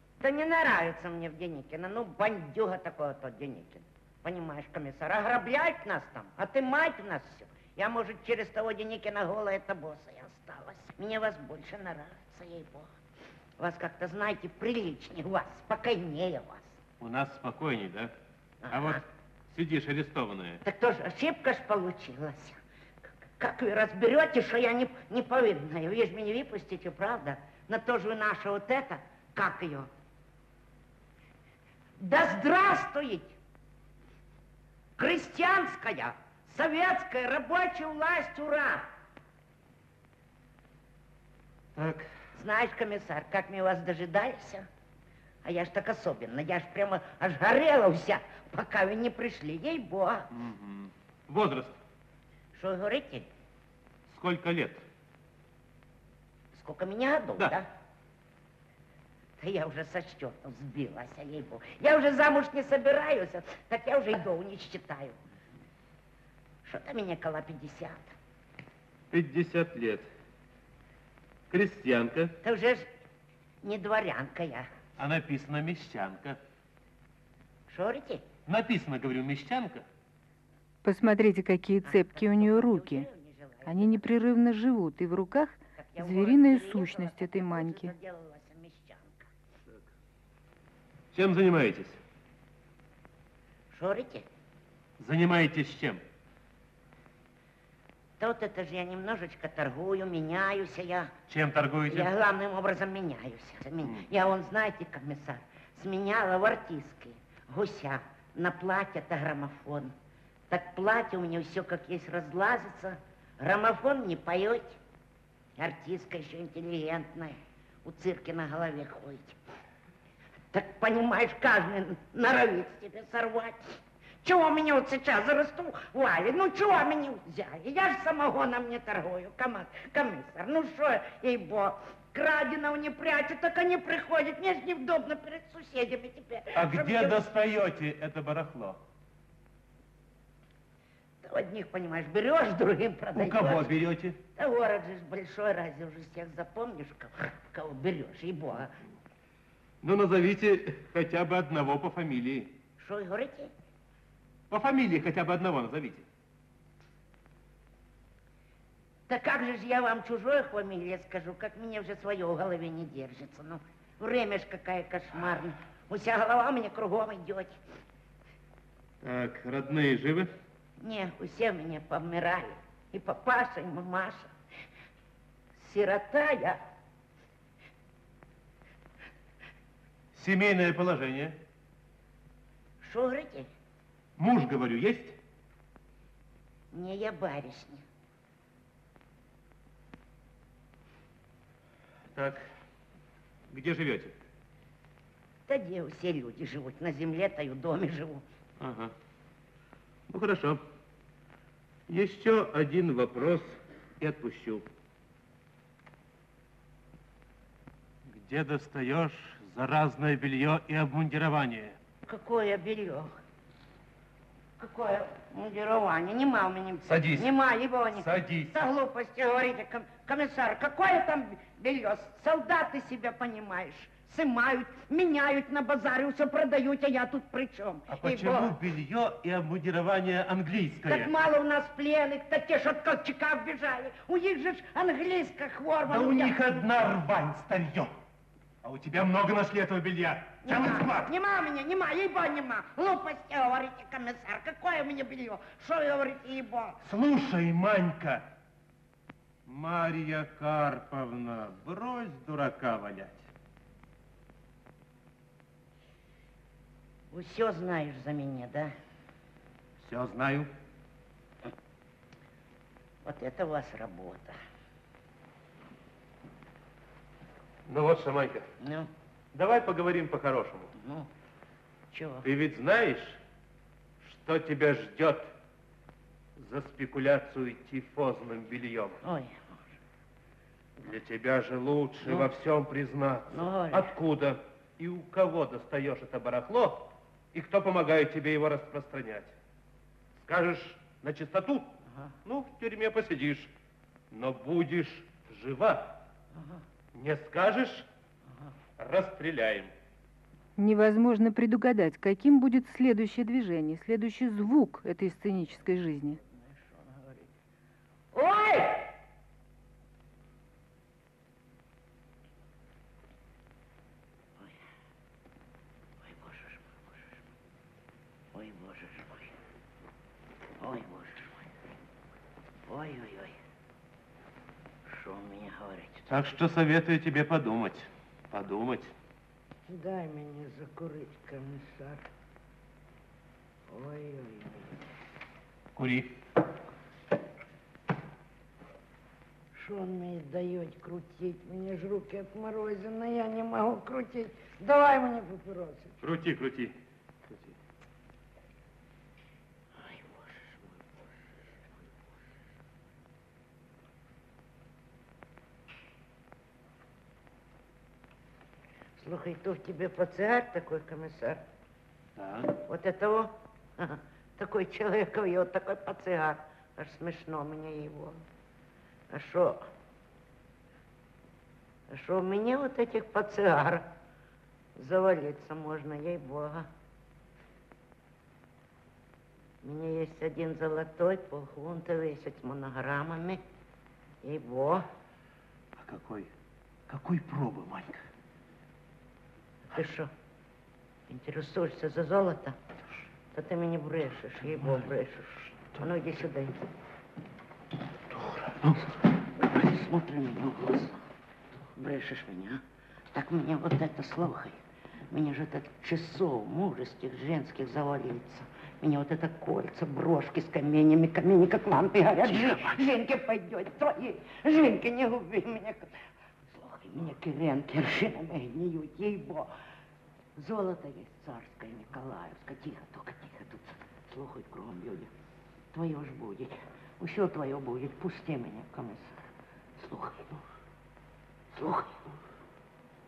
Да не нравится мне в Деникина, ну, бандюга такой тот Деникин. Понимаешь, комиссар, ограбляют нас там, отымать у нас все. Я, может, через того Деникина голая-то босая осталась. Мне вас больше нравится, ей-богу. Вас как-то, знаете, приличнее вас, спокойнее вас. У нас спокойней, да? А Ага. вот сидишь арестованная. Так тоже ошибка ж получилась. Как вы разберете, что я не, не повинная? Вы же меня выпустите, правда? На то же вы наша вот это, как ее? Да здравствует! Крестьянская, советская, рабочая власть, ура! Так, Знаешь, комиссар, как мы вас дожидались, а? Я ж так особенно, я ж прямо аж горела вся, пока вы не пришли, ей-богу. мгм. возраст. Что говорите? Сколько лет? Сколько меня годов, Да. да? Я уже со счетов сбилась, а ей-богу. Я уже замуж не собираюсь, а так я уже и доу не считаю. Что-то мне коло 50. 50 лет. Крестьянка, Ты уже ж не дворянка я. а написано мещанка. Шорите? Написано, говорю, мещанка. Посмотрите, какие цепкие у нее руки. Они непрерывно живут, и в руках звериная сущность этой Маньки. Чем занимаетесь? Шорите? Занимаетесь чем? Да вот это же я немножечко торгую, меняюсь, я... Чем торгуете? Я главным образом меняюсь. Я, он, знаете, комиссар, сменяла в артистке гуся на платье-то граммофон. Так платье у меня все как есть разлазится, граммофон не поет. Артистка еще интеллигентная, у цирки на голове ходит. Так, понимаешь, каждый норовит тебе сорвать. Чего меня вот сейчас зарасту, Валя, ну чего меня взяли? Я же самогоном не торгую, кома- комиссар. Ну что, ей-бо, краденого не прячу, так они приходят. Мне же неудобно перед соседями теперь. А где всё- достаете это барахло? Одних, понимаешь, берешь, другим У продаешь. кого берете? Да город же большой, разве уже всех запомнишь, кого, кого берешь, ей-бо. а? Ну, назовите хотя бы одного по фамилии. Что вы говорите? По фамилии хотя бы одного назовите. Да как же ж я вам чужое фамилия скажу, как мне уже свое в голове не держится. Ну, время ж какая кошмарная. Вся голова у меня кругом идет. Так, родные живы? Не, все меня помирали. И папаша, и мамаша. Сирота я. Семейное положение. Что говорите? Муж, говорю, есть? Не я барышня. Так, где живете? Да где все люди живут? На земле-то и в доме живу. Ага. Ну, хорошо. Еще один вопрос и отпущу. Где достаешь заразное белье и обмундирование? Какое белье? Какое мундирование? Нема у меня. Садись. Нема его. Не... Садись. Да глупости говорите, ком- комиссар. Какое там белье? Солдаты себя понимаешь. Сымают, меняют на базаре, все продают, а я тут при чем? А почему белье и обмундирование английское? Так мало у нас пленных, да те, что от Колчака бежали. У них же ж английская хворма. Да у Я- них одна рвань старье. А у тебя много нашли этого белья. Нема, склад. нема меня, нема, ебо нема. Глупости говорите, комиссар. Какое у меня белье? Что говорите, ебо? Слушай, Манька, Марья Карповна, брось дурака валять. Все знаешь за меня, да? Все знаю. Вот это у вас работа. Ну вот Манька, Ну, давай поговорим по-хорошему. ну, чего? Ты ведь знаешь, что тебя ждет за спекуляцию тифозным бельем? Ой, Для тебя же лучше Ну? во всем признаться. Ну, Оля. Откуда и у кого достаешь это барахло, и кто помогает тебе его распространять? Скажешь на чистоту? Ага. Ну, в тюрьме посидишь, но будешь жива. ага, Не скажешь? Расстреляем. Невозможно предугадать, каким будет следующее движение, следующий звук этой сценической жизни. знаешь, что она говорит? Ой! Ой, ой, боже ж мой, боже ж мой. Ой, боже ж мой. Ой, боже ж мой. Ой-ой-ой. Что у меня говорить? Так что советую тебе подумать. Подумать. Дай мне закурить, комиссар. Ой-ой-ой. Кури. Что он мне дает крутить? Мне ж руки отморозены, я не могу крутить. Давай мне папиросы. Крути. крути. Ай, боже ж мой, боже ж мой, Слухай, то в тебе пациар такой комиссар? Да. Вот этого? Такой человек, и вот такой пациар. Аж смешно мне его. А что? А что у меня вот этих пациар завалиться можно, ей-бога. У меня есть один золотой, полфунта весит с монограммами. Ей-бо. А какой, какой пробы, Манька? Ты что, интересуешься за золото? Да ты мне брешешь, ей-бо брешешь. А ну иди сюда, иди. Ну, Смотри меня в глаза. Брешешь меня, а? Так мне вот это слухай. Мне же это часов мужеских, женских завалится. Меня вот это кольца, брошки с каменями, камени как лампы горят. Жен- Женьке пойдет, твои. Женьке, не губи меня. Слухай, меня киренки аршинами гниют, ей-бо. Золото есть царское, Николаевское. Тихо, только тихо тут. Слухай, кругом люди. Твое ж будет. Все твое будет. Пусти меня, комиссар. Слухай, ну. Слухай.